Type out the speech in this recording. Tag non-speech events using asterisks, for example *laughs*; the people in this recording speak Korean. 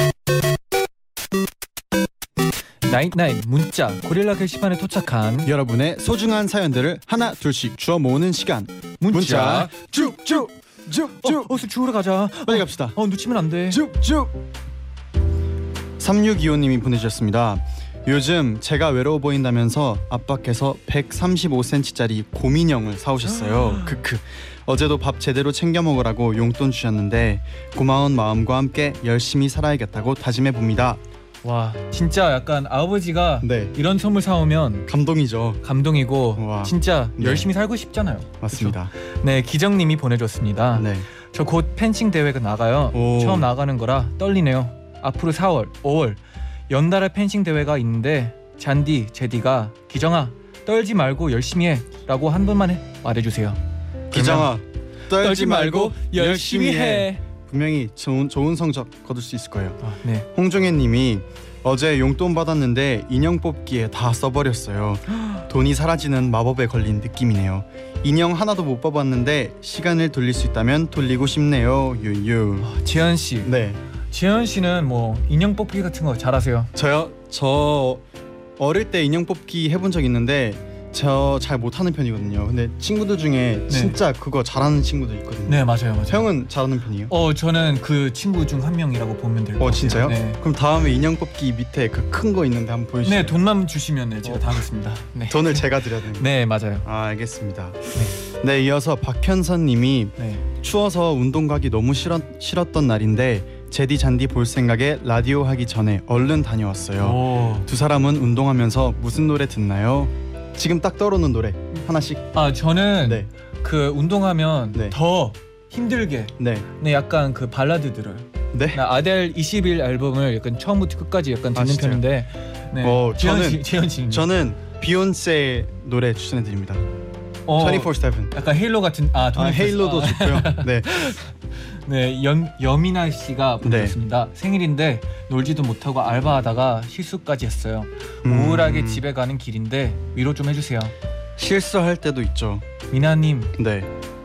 나잇나잇 문자 고릴라 게시판에 도착한 여러분의 소중한 사연들을 하나 둘씩 주워 모으는 시간. 문자 쭉쭉쭉쭉 어, 어서 주우러 가자. 빨리 갑시다. 어, 놓치면 안 돼. 쭉쭉. 3625님이 보내주셨습니다. 요즘 제가 외로워 보인다면서 아빠께서 135cm짜리 곰인형을 사오셨어요. 크크. 어제도 밥 제대로 챙겨 먹으라고 용돈 주셨는데 고마운 마음과 함께 열심히 살아야겠다고 다짐해 봅니다. 와, 진짜 약간 아버지가 네. 이런 선물 사오면 감동이죠. 감동이고 와. 진짜 네. 열심히 살고 싶잖아요. 맞습니다. 그쵸? 네, 기정님이 보내줬습니다. 네. 저 곧 펜싱 대회가 나가요. 오. 처음 나가는 거라 떨리네요. 앞으로 4월, 5월 연달아 펜싱 대회가 있는데 잔디, 제디가 기정아 떨지 말고 열심히 해라고 한 번만 해- 말해주세요. 기정아 떨지, 말고 열심히 해. 해. 분명히 좋은 좋은 성적 거둘 수 있을 거예요. 아, 네. 홍종혜님이 어제 용돈 받았는데 인형 뽑기에 다 써버렸어요. 돈이 사라지는 마법에 걸린 느낌이네요. 인형 하나도 못 뽑았는데 시간을 돌릴 수 있다면 돌리고 싶네요. 유유. 아, 재현 씨, 네, 재현 씨는 뭐 인형 뽑기 같은 거 잘하세요. 저요. 저 어릴 때 인형 뽑기 해본 적 있는데 저 잘 못하는 편이거든요. 근데 친구들 중에 진짜 그거 잘하는 친구들 있거든요. 네 맞아요 맞아요. 형은 잘하는 편이에요? 어 저는 그 친구 중 한 명이라고 보면 될것 어, 같아요. 진짜요? 네. 그럼 다음에 인형 뽑기 밑에 그 큰 거 있는데 한번 보여주세요. 네 돈만 주시면 네, 제가 어. 다 하겠습니다. 네. 돈을 제가 드려야 되는 거예요. 네 맞아요. 아 알겠습니다. 네 이어서 박현선님이 네. 추워서 운동 가기 너무 싫었, 싫었던 날인데 제디 잔디 볼 생각에 라디오 하기 전에 얼른 다녀왔어요. 오. 두 사람은 운동하면서 무슨 노래 듣나요? 지금 딱 떠오르는 노래 하나씩. 아 저는 네, 그 운동하면 네. 더 힘들게 네, 네 약간 그 발라드 들어요. 네. 나 아델 21 앨범을 약간 처음부터 끝까지 약간 아, 듣는 진짜요? 편인데. 네. 어, 재현 저는- 씨, 재현 씨. 저는 비욘세 노래 추천해 드립니다. 어, 24/7. 약간 헤일로 같은 아, 아, 24 헤일로도 아, 좋고요. 네. 네, 연, 여미나 씨가 네. 보내셨습니다. 생일인데 놀지도 못하고 알바하다가 실수까지 했어요. 음. *laughs* 우울하게 집에 가는 길인데 위로 좀 해주세요. 실수할 때도 있죠. 미나님 네.